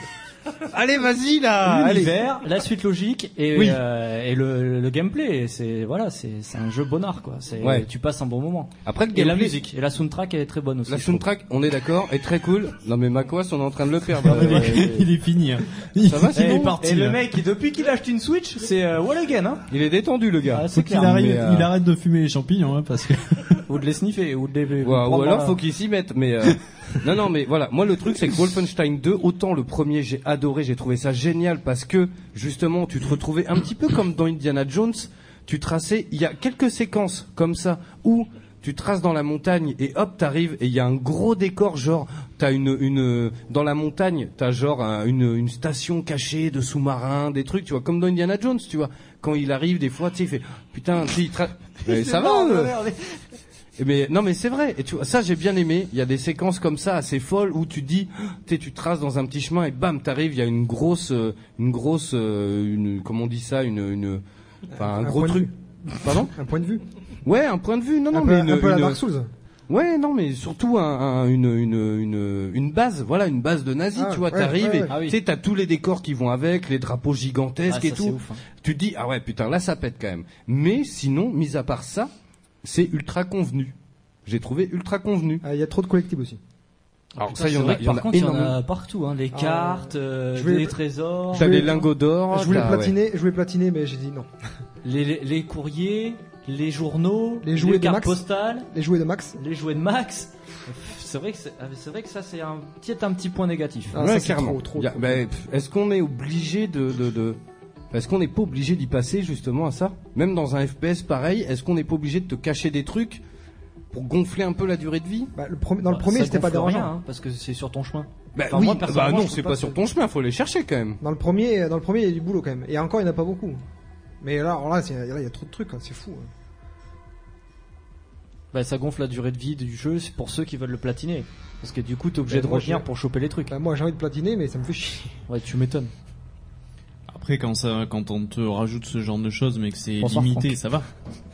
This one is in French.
Allez, vas-y, là. Allez. L'univers, la suite logique et, Oui. euh, et le, le gameplay. Et C'est voilà, c'est c'est un jeu bonnard quoi. C'est Ouais. tu passes un bon moment. Après, le Et la gameplay- musique et la soundtrack elle est très bonne aussi. La je trouve. soundtrack, on est d'accord, est très cool. Non mais Macoas, on est en train de le perdre. Il est- Il est fini. hein. Il Ça va, sinon il est Et- parti. Et là. le mec, il- depuis qu'il a acheté une Switch, c'est euh, Wall Again, hein Il est détendu le gars. Ah, c'est Il clair. arrête, mais, euh, il arrête de fumer les champignons hein, parce que Ou de les sniffer, ou de les. Ou, euh, ou prendre alors dans faut la- qu'il s'y mette. Mais euh, non non mais voilà, moi le truc c'est que Wolfenstein 2, autant le premier j'ai adoré, j'ai trouvé ça génial parce que justement tu te retrouvais un petit peu comme dans Indiana Jones, tu traçais, il y a quelques séquences comme ça où tu traces dans la montagne et hop t'arrives et il y a un gros décor genre t'as une une dans la montagne t'as genre un- une une station cachée de sous-marins des trucs tu vois comme dans Indiana Jones tu vois quand il arrive des fois tu sais il fait putain tu sais, il tra- Mais ça va euh, et Mais Eh ben, non, mais c'est vrai. Et tu vois, ça j'ai bien aimé. Il y a des séquences comme ça assez folles où tu dis, oh, tu sais, tu traces dans un petit chemin et bam, t'arrives. Il y a une grosse, euh, une grosse, euh, une, comment on dit ça, une, une, enfin un, Un gros point de truc. Pardon Un point de vue. Ouais, un point de vue. Non, non, un peu, mais une, un peu la une- Dark Souls. ouais, non, mais surtout un, un- une, une, une, une base. Voilà, une base de nazis. Ah, tu vois, ouais, t'arrives ouais, et ouais. Ah oui. tu sais, t'as tous les décors qui vont avec, les drapeaux gigantesques Ah, et ça, tout c'est ouf, hein. tu te dis ah ouais putain là ça pète quand même. Mais sinon, mis à part ça, c'est ultra convenu. J'ai trouvé ultra convenu. Ah, Il y a trop de collectibles aussi. Alors Putain, ça il y c'est en vrai a, que il y en par a contre, il y en énormément. a partout, hein, les Ah, cartes, euh, je vais- les trésors, T'as Je les voulais- lingots d'or. je voulais t'as- ouais. platiner, je voulais platiner, mais j'ai dit non. les, les- les courriers, les journaux, Les jouets de cartes Max. postales, Les jouets de Max. les jouets de Max. C'est vrai que c'est ah, mais c'est vrai que ça c'est un petit un petit point négatif. Ah, Ouais, ça, c'est clairement. trop, trop, Y a- trop. ben, pff, Est-ce qu'on est obligé de, de, de- Est-ce qu'on n'est pas obligé d'y passer justement à ça Même dans un FPS pareil, est-ce qu'on n'est pas obligé de te cacher des trucs pour gonfler un peu la durée de vie Bah, le premier- dans le Bah, premier, ça c'était pas gonfle dérangeant. rien, hein, parce que c'est sur ton chemin. Bah Enfin, oui, moi, bah personnellement, non, je c'est peux pas, pas sur te- ton chemin, faut les chercher quand même. Dans le premier, dans le premier, il y a du boulot quand même. Et encore, il n'y en a pas beaucoup. Mais là, alors là, c'est- là, il y a trop de trucs, hein, c'est fou. hein. Bah, ça gonfle la durée de vie du jeu c'est pour ceux qui veulent le platiner. Parce que du coup, t'es obligé Mais de Eh, moi, revenir je- pour choper les trucs. Bah, moi, j'ai envie de platiner, mais ça me fait chier. Ouais, tu m'étonnes. après quand ça, quand on te rajoute ce genre de choses, mais que c'est Bonsoir, limité, ça va.